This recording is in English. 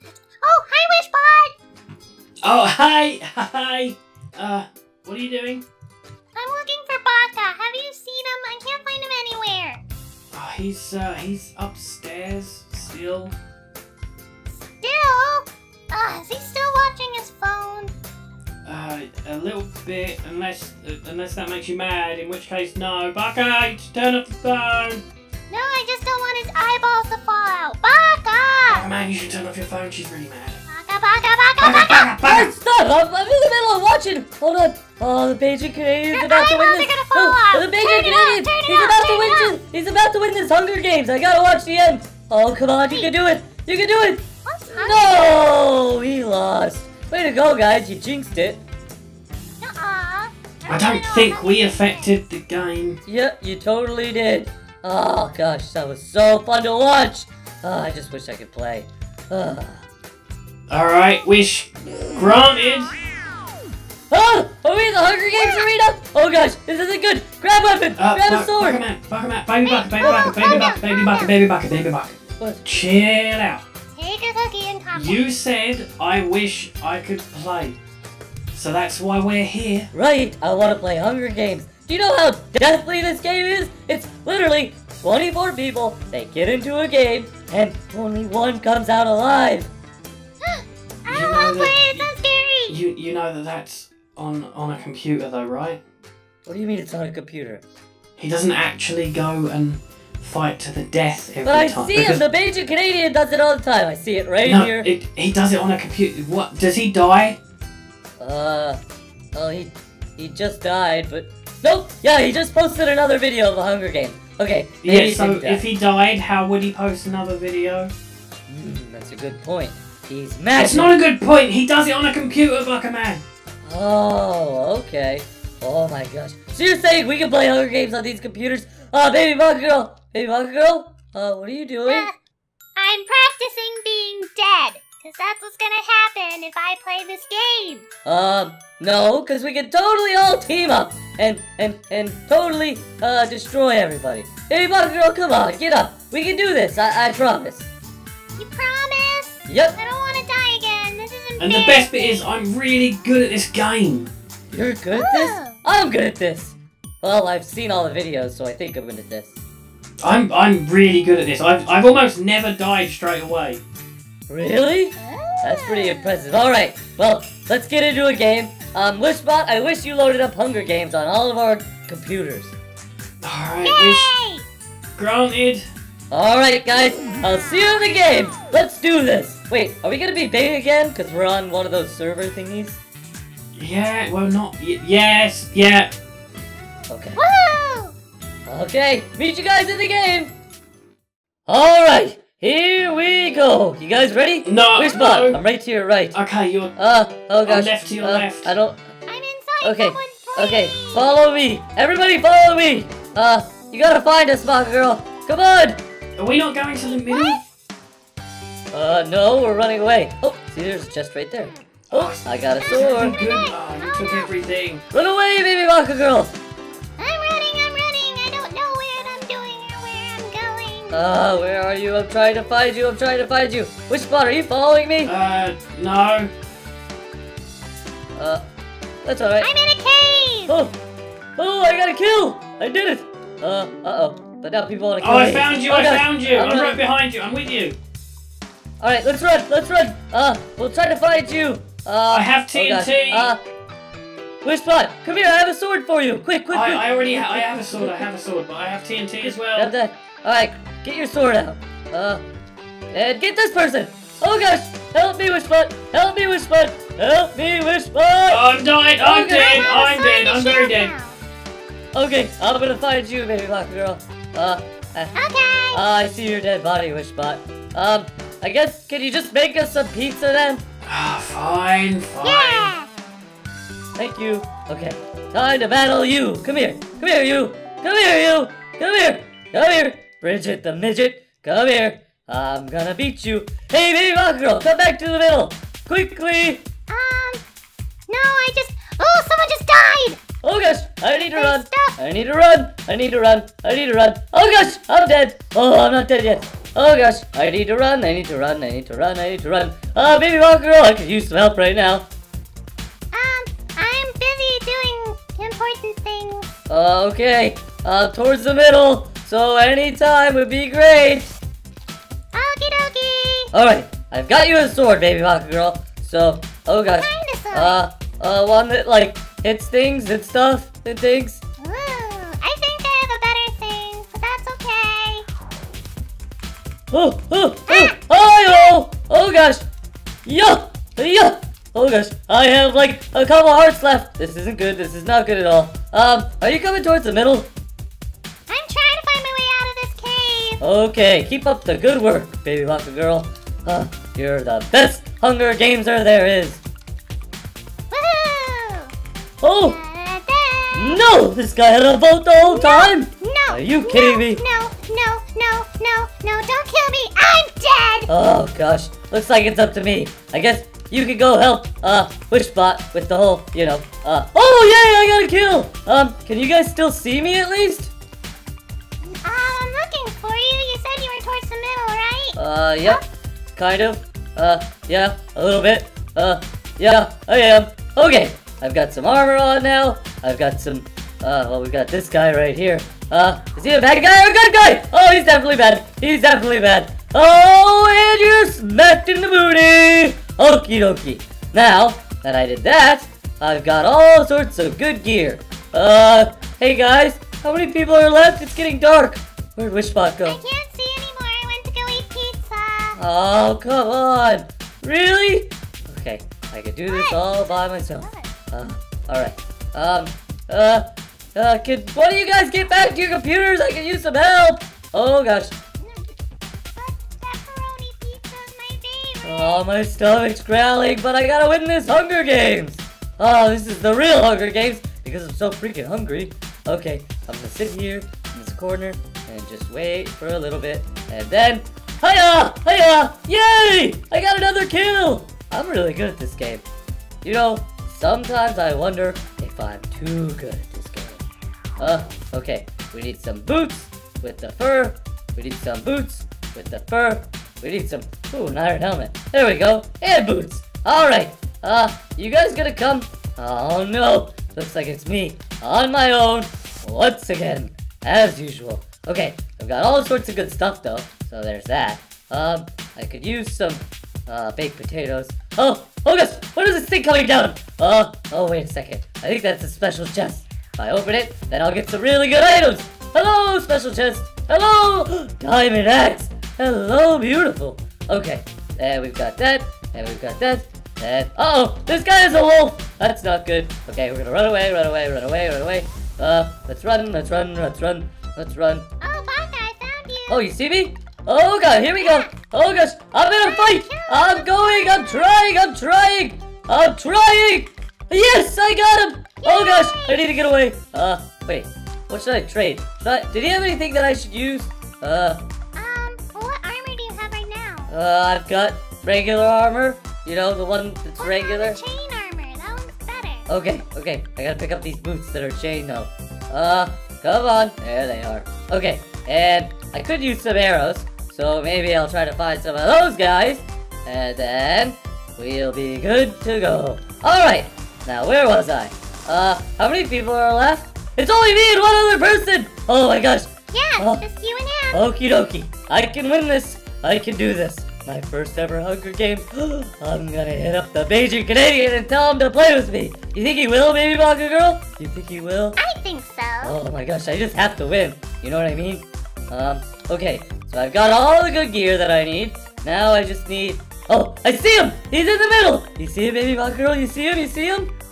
Oh, hi, hi. Uh, what are you doing? I'm looking for Bacca. Have you seen him? I can't find him anywhere. Oh, he's uh, he's upstairs still. Still? Uh, is he still watching his phone? Uh, a little bit, unless uh, unless that makes you mad. In which case, no. Bacca, turn off the phone. No, I just don't want his eyeballs to fall out. Bacca! Oh man, you should turn off your phone. She's really mad. Bacca, Bacca, Bacca, Bacca, Bacca! Bacca, Hey, stop! I'm, I'm in the middle of watching. Hold on. Oh, the BajanCanadian's Your about to win eyeballs this. are gonna fall No, out. the Turn Beijing it off, Canadian. turn it He's off, about to win. this- He's about to win this Hunger Games. I gotta watch the end. Oh, come on, you can do it. You can do it. What's No, he lost. Way to go, guys. You jinxed it. Nuh-uh. I don't think we affected the game. Yeah, you totally did. Oh gosh, that was so fun to watch. Oh, I just wish I could play. Ah. All right, wish granted. Oh, are we in the Hunger Games arena? Oh gosh, this isn't good. Grab weapon. Uh, Grab a Buck- sword. Baccaman, Baccaman, baby Bacca, baby Bacca, baby Bacca, baby Bacca, baby Bacca, baby Bacca. What? Chill out. Take a cookie and come. You said I wish I could play. So that's why we're here. Right, I want to play Hunger Games. Do you know how deathly this game is? It's literally 24 people, they get into a game, and only one comes out alive. I You know want to that- play. It's scary. You you know that that's on on a computer though, right? What do you mean it's on a computer? He doesn't actually go and fight to the death every time. But I time. see him, the BajanCanadian does it all the time. I see it right no, here. it, he does it on a computer. What does he die? Uh, oh, he he just died, but nope. Yeah, he just posted another video of a Hunger Game. Okay, maybe Yeah. So if he died, how would he post another video? Hmm, that's a good point. He's mad. It's not a good point. He does it on a computer, Bacca man. Oh, okay. Oh my gosh. So you're saying we can play Hunger Games on these computers? Uh, baby bug girl, baby bug girl. Uh, what are you doing? Uh, I'm practicing being dead. Because that's what's going to happen if I play this game. Um, no, because we can totally all team up and and and totally uh destroy everybody. Baby bug girl, come on, get up. We can do this. I I promise. You promise? Yep. And the best bit is, I'm really good at this game. You're good at this? Oh. I'm good at this. Well, I've seen all the videos, so I think I'm good at this. I'm I'm really good at this. I've I've almost never died straight away. Really? That's pretty impressive. Alright, well, let's get into a game. Um, Wishbot, I wish you loaded up Hunger Games on all of our computers. All right, wish Yay! granted. Alright, guys, I'll see you in the game. Let's do this. Wait, are we gonna be big again? Because we're on one of those server thingies? Yeah, well, not y- yes, yeah. Okay. Woo! Okay, meet you guys in the game. Alright, here we go. You guys ready? No, Wishbot, no. I'm right to your right. Okay, you're Uh, oh gosh. I'm left to your uh, left. I don't, I'm inside. Okay, Okay, follow me. Everybody follow me. Uh, you gotta find us, Mock Girl. Come on. Are we not going to the middle? Uh, no, we're running away. Oh, see, there's a chest right there. Oh, I got a sword. Good. Oh, you took everything. Run away, baby Mock Girl. I'm running, I'm running. I don't know what I'm doing or where I'm going. Uh, where are you? I'm trying to find you. I'm trying to find you. Which spot are you following me? Uh, no. Uh, that's alright. I'm in a cave. Oh, oh, I got a kill. I did it. Uh, uh oh. But now people want to kill Oh, me. I found you. Oh, I gosh. found you. I'm running. right behind you. I'm with you. All right, let's run. Let's run. Uh, we'll try to find you. Uh, I have oh. TNT. uh, which spot? Come here. I have a sword for you. Quick, quick, quick. I, I already ha- I have a sword. I have a sword, but I have TNT as Grab well. that. All right, get your sword out. Uh, and get this person. Oh gosh, help me, Wishbot. Help me, Wishbot. Help me, Wishbot. I'm dying. I'm Okay. dead. I I'm have a dead. sword I'm and very dead. now. Okay, I'm gonna find you, baby black girl. Uh, uh, Okay. I see your dead body, Wishbot. Um, I guess can you just make us some pizza then? Ah, fine, fine. yeah. Thank you. Okay, time to battle you. Come here. Come here, you. Come here, you. Come here. Come here. Bridget the midget. Come here. I'm gonna beat you. Hey, baby rock girl, come back to the middle. Quickly. Um. No, I just. Oh, someone just died. Oh gosh, I need to Hey, run. stop. I need to run. I need to run. I need to run. Oh gosh, I'm dead. Oh, I'm not dead yet. Oh gosh, I need to run, I need to run, I need to run, I need to run. Ah, oh, baby mom girl, I could use some help right now. Um, I'm busy doing important things. Uh, okay, uh, towards the middle, so any time would be great. Okie dokie. Alright, I've got you a sword, baby mom girl. So, oh gosh. What kind of sword? Uh, uh, one that, like, hits things and stuff and things. Oh, oh, oh, oh, oh, gosh. Yeah, yeah. Oh gosh, I have like a couple hearts left. This isn't good. This is not good at all. Um, are you coming towards the middle? I'm trying to find my way out of this cave. Okay, keep up the good work, baby Bacca girl. Uh, you're the best Hunger Gameser there is. Woohoo! Oh, Da-da-da. no! This guy had a vote the whole time! No. Are you kidding no, me? No, no, no, no, no! Don't kill me! I'm dead. Oh gosh, looks like it's up to me. I guess you could go help, uh, Wishbot with the whole, you know, uh, oh yay, I got a kill! Um, can you guys still see me at least? Um, I'm looking for you. You said you were towards the middle, right? Uh, yep, kind of. Uh, yeah, a little bit. Uh, yeah, I am. Okay, I've got some armor on now. I've got some, uh, well, we've got this guy right here. Uh, is he a bad guy or a good guy? Oh, he's definitely bad. He's definitely bad. Oh, and you're smacked in the booty. Okie dokie. Now that I did that, I've got all sorts of good gear. Uh, hey guys, how many people are left? It's getting dark. Where'd Wishbot go? I can't see anymore. I went to go eat pizza. Oh, come on. Really? Okay, I can do this all by myself. Uh, alright. Um, uh, uh, can one of you guys get back to your computers? I can use some help. Oh gosh. Oh, my stomach's growling, but I gotta win this Hunger Games. Oh, this is the real Hunger Games because I'm so freaking hungry. Okay, I'm gonna sit here in this corner and just wait for a little bit. And then, hiya! Hiya! Yay! I got another kill! I'm really good at this game. You know, sometimes I wonder if I'm too good. Uh, okay, we need some boots with the fur. We need some boots with the fur. We need some, ooh, iron helmet. There we go, and boots. All right, uh, you guys gonna come? Oh no, looks like it's me on my own once again, as usual. Okay, I've got all sorts of good stuff though, so there's that. Um, I could use some, uh, baked potatoes. Oh, oh gosh, what is this thing coming down? Uh, oh wait a second. I think that's a special chest. If I open it, then I'll get some really good items. Hello, special chest. Hello, diamond axe. Hello, beautiful. Okay, and we've got that, and we've got that, and uh oh, this guy is a wolf. That's not good. Okay, we're gonna run away, run away, run away, run away. Uh, let's run, let's run, let's run, let's run. Oh, Bacca, I found you. Oh, you see me? Oh god, here we go. Oh gosh, I'm in a fight. I'm going, I'm trying, I'm trying. I'm trying. Yes, I got him. Oh gosh, I need to get away. Uh, wait, what should I trade? Should I, did he have anything that I should use? Uh, Um, what armor do you have right now? uh, I've got regular armor. You know, the one that's What regular. chain armor? That one's better. Okay, okay, I gotta pick up these boots that are chain though. Uh, come on. There they are. Okay, and I could use some arrows, so maybe I'll try to find some of those guys, and then we'll be good to go. Alright, now where was I? Uh, how many people are left? It's only me and one other person! Oh my gosh, Yeah, Oh. just you and him. Okie dokie. I can win this. I can do this. My first ever Hunger Games. I'm gonna hit up the BajanCanadian and tell him to play with me. You think he will, baby Bacca girl? You think he will? I think so. Oh my gosh, I just have to win. You know what I mean? Um, okay. So I've got all the good gear that I need. Now I just need... Oh, I see him! He's in the middle! You see him, baby Bacca girl? You see him? You see him?